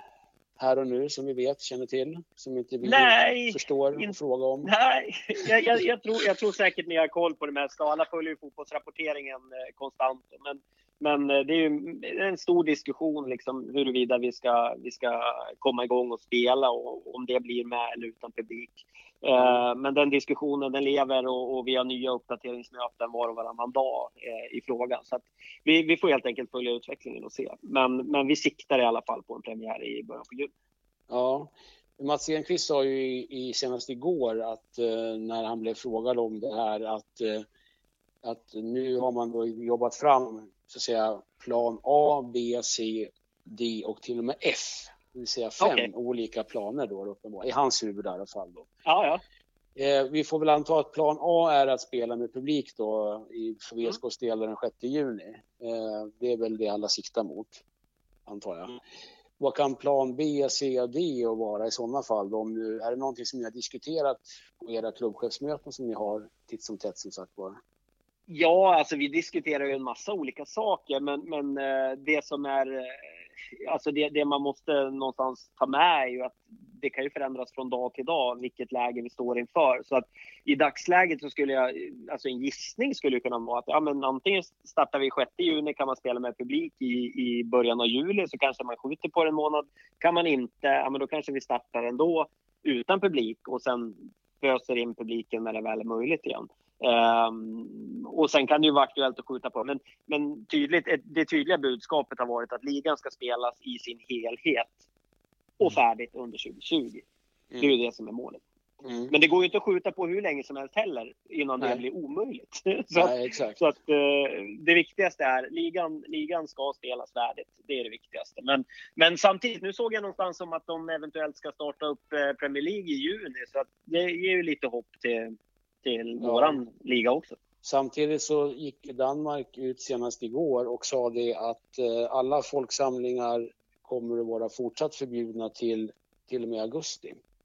här och nu som vi vet, känner till, som inte vi nej, förstår och frågar om? Nej, jag, jag, jag, tror, jag tror säkert ni har koll på det mesta. Alla följer ju fotbollsrapporteringen eh, konstant. Men men det är ju en stor diskussion liksom huruvida vi ska, vi ska komma igång och spela och om det blir med eller utan publik. Eh, men den diskussionen den lever och, och vi har nya uppdateringsmöten var och varannan dag eh, i frågan. Så vi, vi får helt enkelt följa utvecklingen och se. Men, men vi siktar i alla fall på en premiär i början på juli. Ja, Mats Enqvist sa ju i, i, senast igår att eh, när han blev frågad om det här att, eh, att nu har man då jobbat fram så att säga plan A, B, C, D och till och med F. Det vill säga fem okay. olika planer då uppenbarligen, i hans huvud i alla fall. Då. Ja, ja. Eh, vi får väl anta att plan A är att spela med publik då i, för VSKs del den 6 juni. Eh, det är väl det alla siktar mot, antar jag. Mm. Vad kan plan B, C och D och vara i sådana fall? Då? Om nu, är det någonting som ni har diskuterat på era klubbchefsmöten som ni har titt som tätt som sagt var? Ja, alltså vi diskuterar ju en massa olika saker, men, men eh, det som är eh, alltså det, det, man måste någonstans ta med är ju att det kan ju förändras från dag till dag vilket läge vi står inför. Så att i dagsläget så skulle jag, alltså en gissning skulle kunna vara att ja, men antingen startar vi 6 juni, kan man spela med publik i, i början av juli så kanske man skjuter på det en månad. Kan man inte, ja men då kanske vi startar ändå utan publik och sen föser in publiken när det väl är möjligt igen. Um, och sen kan det ju vara aktuellt att skjuta på. Men, men tydligt, det tydliga budskapet har varit att ligan ska spelas i sin helhet och mm. färdigt under 2020. Mm. Det är ju det som är målet. Mm. Men det går ju inte att skjuta på hur länge som helst heller innan Nej. det blir omöjligt. så, Nej, exakt. så att uh, det viktigaste är ligan, ligan ska spelas färdigt. Det är det viktigaste. Men, men samtidigt, nu såg jag någonstans om att de eventuellt ska starta upp uh, Premier League i juni. Så att det ger ju lite hopp till, till ja. våran liga också. Samtidigt så gick Danmark ut senast igår och sa det att uh, alla folksamlingar kommer att vara fortsatt förbjudna till till och med augusti.